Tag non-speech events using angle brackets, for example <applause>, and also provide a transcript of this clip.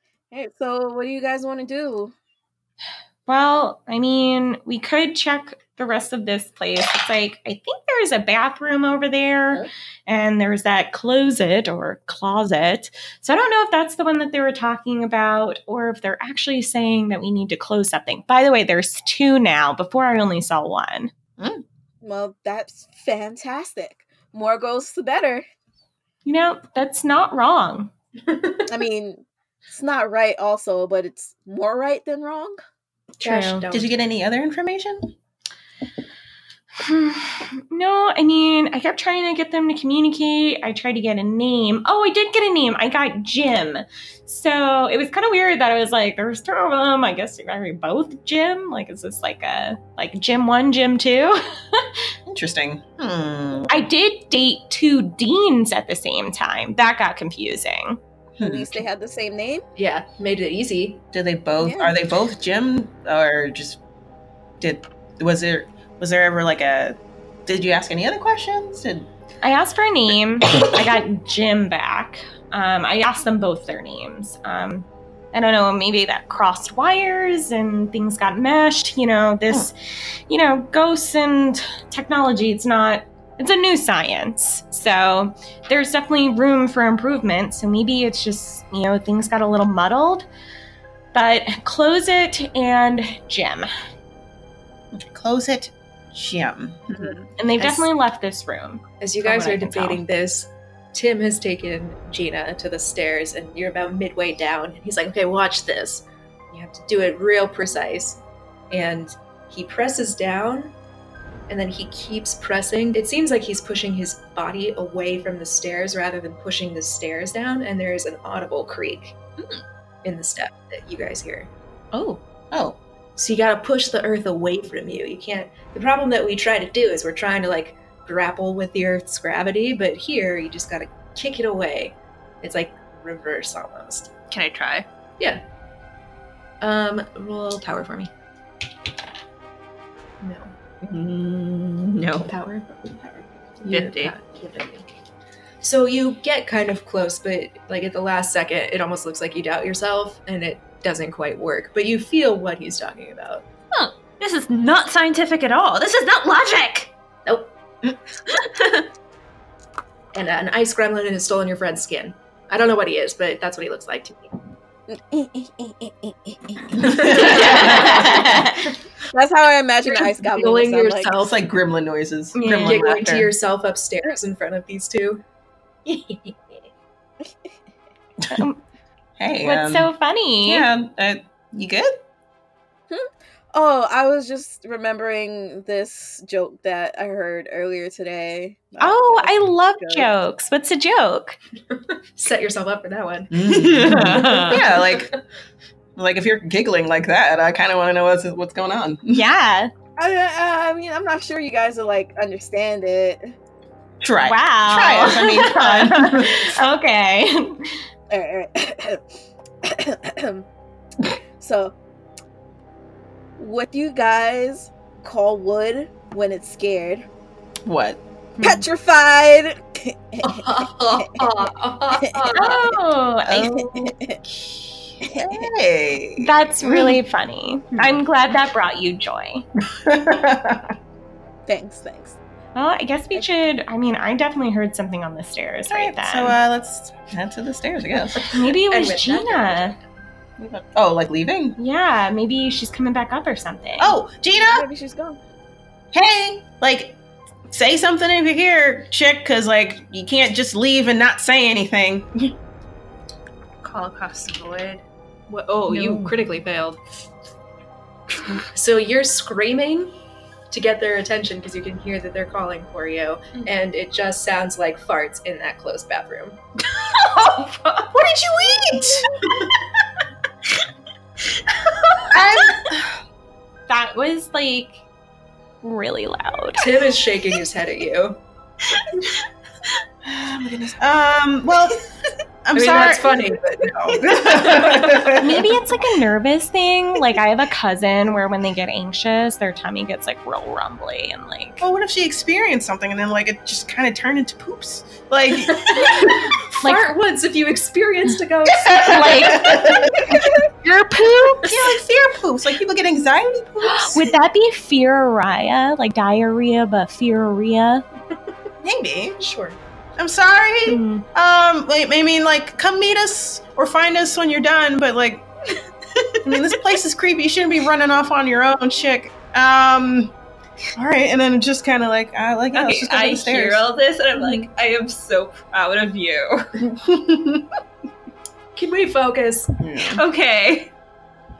hey, so what do you guys want to do? <laughs> well, I mean, we could check the rest of this place. It's like, I think there's a bathroom over there, Okay. and there's that closet or closet. So I don't know if that's the one that they were talking about, or if they're actually saying that we need to close something. By the way, there's two now. Before I only saw one. Well, that's fantastic. More goes the better. You know, that's not wrong. I mean, it's not right also, but it's more right than wrong. Trash Did you get any other information? <sighs> no, I mean, I kept trying to get them to communicate. I tried to get a name. Oh, I did get a name. I got Jim. So it was kind of weird that I was like, there's two of them. I guess they're actually both Jim. Like, is this like a like Jim one, Jim two? <laughs> Interesting. Hmm. I did date two deans at the same time. That got confusing. Hmm. At Hmm. least they had the same name. Yeah, made it easy. Do they both? Yeah. Are they both Jim or just did? Was there? Was there ever like a? Did you ask any other questions? Did I asked for a name. I got Jim back. Um, I asked them both their names. Um, I don't know, maybe that crossed wires and things got meshed. You know, this, you know, ghosts and technology, it's not, it's a new science. So there's definitely room for improvement. So maybe it's just, you know, things got a little muddled. But close it and Jim. close it, Jim? And they've I s- definitely left this room. As you From guys what are I can tell. debating this, Tim has taken Gina to the stairs, and you're about midway down, and he's like, "Okay, watch this. You have to do it real precise." And he presses down, and then he keeps pressing. It seems like he's pushing his body away from the stairs rather than pushing the stairs down, and there is an audible creak Hmm. in the step that you guys hear. Oh, <laughs> oh, <laughs> So you gotta push the earth away from you. You can't. The problem that we try to do is we're trying to like grapple with the earth's gravity, but here you just gotta kick it away. It's like reverse almost. Can I try? Um, roll power for me. No No. power. power. Fifty. You're pa- you're Mm, fifty. So you get kind of close, but like at the last second, it almost looks like you doubt yourself, and it doesn't quite work. But you feel what he's talking about. This is not scientific at all. This is not logic. Nope. <laughs> and an ice gremlin has stolen your friend's skin. I don't know what he is, but that's what he looks like to me. That's how I imagine the ice goblin. would Giggling sound like. yourself, it's like gremlin noises. Yeah. Gremlin giggling laughter. to yourself upstairs in front of these <laughs> two. Hey, What's um, so funny? yeah, uh, you good? Oh, I was just remembering this joke that I heard earlier today. Oh, I love love Jokes. jokes. What's a joke? Set yourself up for that one. <laughs> yeah, <laughs> like Mm-hmm. like if you're giggling like that, I kind of want to know what's what's going on. yeah. I, I- I mean, I'm not sure you guys will like understand it. Try. Wow. Try us. I mean, try. okay. All right. <coughs> so, what do you guys call wood when it's scared? What? Petrified. Oh, I, Okay. <laughs> that's <laughs> really funny. I'm glad that brought you joy. thanks, thanks. Well, I guess we should. I mean, I definitely heard something on the stairs right, then. Alright, so uh, let's head to the stairs, I guess. maybe it and was with that, Gina. Oh, like leaving? Yeah, maybe she's coming back up or something. Oh, Gina! Maybe she's gone. Hey! Like, say something if you're here, chick, because, like, you can't just leave and not say anything. <laughs> Call across the void. What, oh, you No. critically failed. <sighs> so you're screaming to get their attention because you can hear that they're calling for you, and it just sounds like farts in that closed bathroom. what did you eat? I'm- oh, That was like really loud. Tim is shaking his head at you. <laughs> Oh my goodness. Um, well, I'm I mean, sorry. that's funny, but <laughs> no. Maybe it's like a nervous thing. Like I have a cousin where when they get anxious, their tummy gets like real rumbly and like Oh, Well, what if she experienced something and then like it just kind of turned into poops? <laughs> Like, <laughs> Like- Fart once if you experienced a ghost. <laughs> <laughs> like your poop. yeah, like fear poops. Like people get anxiety <gasps> poops. Would that be fearria? Like diarrhea, but fearria? maybe. Sure. I'm sorry. Um, Mm. I I mean, like, come meet us or find us when you're done. But <laughs> like, I mean, this place is creepy. You shouldn't be running off on your own, chick. Um, all right, and then just kind of like, I like, oh, let's Okay, just go to I the stairs. hear all this and I'm like, I am so proud of you. <laughs> Can we focus? Okay.